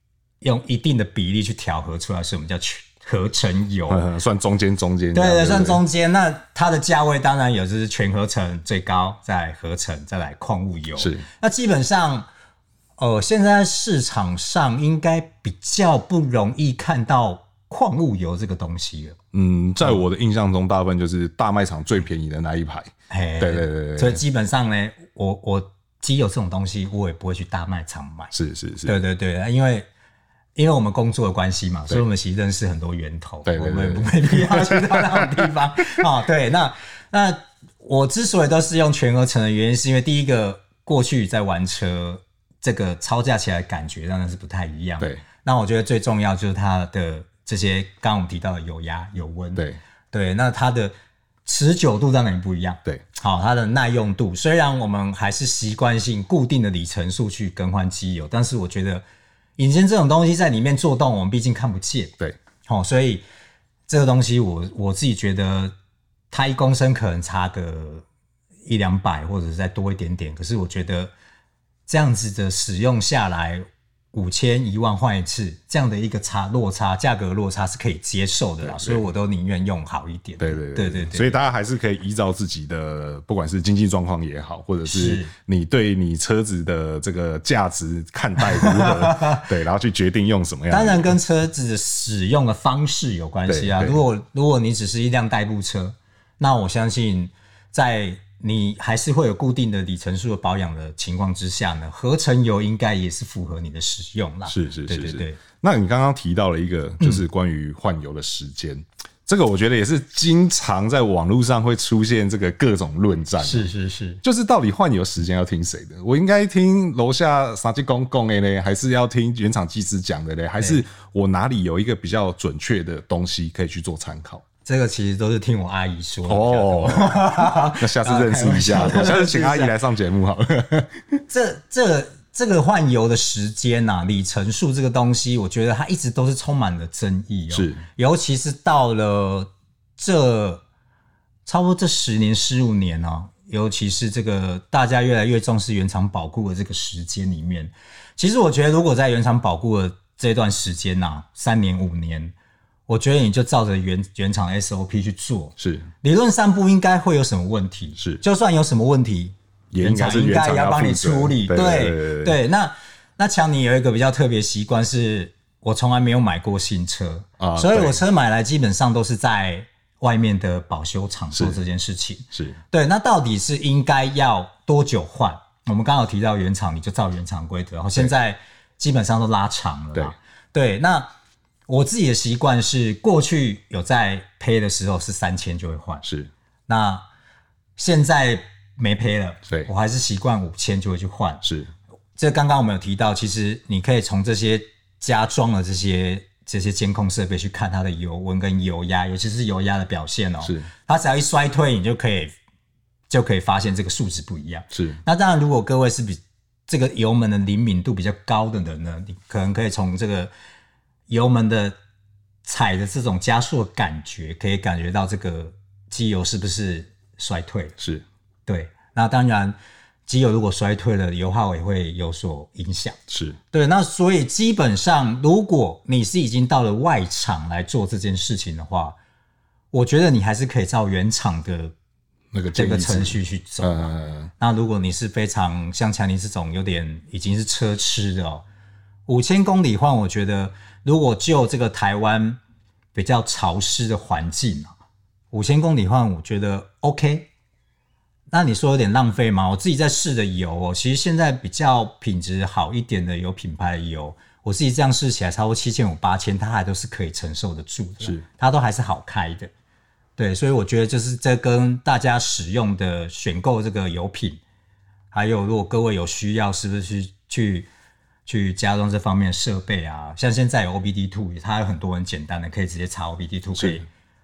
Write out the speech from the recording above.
用一定的比例去调和出来，所以我们叫全合成油。嗯 算中间中间这哦对样，对，算不中间。那它的价位当然有，就是全合成最高，再来合成，再来矿物油。是，那基本上，呃，现在市场上应该比较不容易看到矿物油这个东西了。嗯，在我的印象中，大部分就是大卖场最便宜的那一排，嘿，对对对对嗯所以基本上呢，我我机油这种东西，我也不会去大卖场买。是是是，对对对，因为因为我们工作的关系嘛，所以我们其实认识很多源头，对对对我们没必要去到那种地 方哦。对，那那我之所以都是用全合成的原因，是因为第一个过去在玩车，这个超价起来的感觉当然是不太一样。对，那我觉得最重要就是它的这些刚刚我们提到的有压、有温，对对，那它的持久度当然也不一样。对好，它的耐用度，虽然我们还是习惯性固定的里程数去更换机油，但是我觉得引擎这种东西在里面做动，我们毕竟看不见，对好、所以这个东西我我自己觉得它一公升可能差个一两百，或者是再多一点点，可是我觉得这样子的使用下来。五千一万换一次，这样的一个差落差，价格落差是可以接受的啦，所以我都宁愿用好一点的。对对对对对，所以大家还是可以依照自己的，不管是经济状况也好，或者是是你对你车子的这个价值看待如 何，对，然后去决定用什么样的。当然跟车子使用的方式有关系啊。对对如果如果你只是一辆代步车，那我相信在你还是会有固定的里程数的保养的情况之下呢，合成油应该也是符合你的使用啦。是是对是对是对。那你刚刚提到了一个，就是关于换油的时间。嗯这个我觉得也是经常在网络上会出现这个各种论战，啊是是是，就是到底换油时间要听谁的？我应该听楼下傻鸡公公的嘞，还是要听原厂技师讲的嘞？还是我哪里有一个比较准确的东西可以去做参考？这个其实都是听我阿姨说的。哦，那下次认识一 下，啊开玩笑对下次请阿姨来上节目好了。这这这个换油的时间呐、里程数这个东西，我觉得它一直都是充满了争议哦。是，尤其是到了这差不多这十年、十五年哦，尤其是这个大家越来越重视原厂保固的这个时间里面，其实我觉得如果在原厂保固的这段时间呐、啊三年、五年，我觉得你就照着原原厂 SOP 去做， 是，理论上不应该会有什么问题，是就算有什么问题，也原应该厂是应原该厂也要帮你负责处理。对对对对对，那那强尼有一个比较特别习惯，是我从来没有买过新车啊所以对我车买来基本上都是在外面的保修厂做是这件事情。是对，那到底是应该要多久换？我们刚好提到原厂，你就照原厂规则，然后现在基本上都拉长了啦。对，那我自己的习惯是，过去有在赔的时候是三千就会换，是，那现在没赔了，对我还是习惯五千就会去换。是，这刚刚我们有提到，其实你可以从这些加装的这些这些监控设备去看它的油温跟油压，尤其是油压的表现哦。是，它只要一衰退，你就可以就可以发现这个数值不一样。是，那当然，如果各位是比这个油门的灵敏度比较高的人呢，你可能可以从这个油门的踩的这种加速的感觉，可以感觉到这个机油是不是衰退了。是对，那当然，机油如果衰退了，油耗也会有所影响。是对，那所以基本上，如果你是已经到了外厂来做这件事情的话，我觉得你还是可以照原厂的那个这个建议是程，序去走。呃，那如果你是非常像强尼这种有点已经是车痴的哦，五千公里换，我觉得如果就这个台湾比较潮湿的环境啊，五千公里换，我觉得 OK。那你说有点浪费吗？我自己在试的油哦，其实现在比较品质好一点的有品牌的油，我自己这样试起来超过七千五、八千，它还都是可以承受得住的，是它都还是好开的。对，所以我觉得就是这跟大家使用的选购这个油品，还有如果各位有需要，是不是去去去加装这方面的设备啊？像现在有 OBD two，它有很多很简单的，可以直接插 OBD two，可以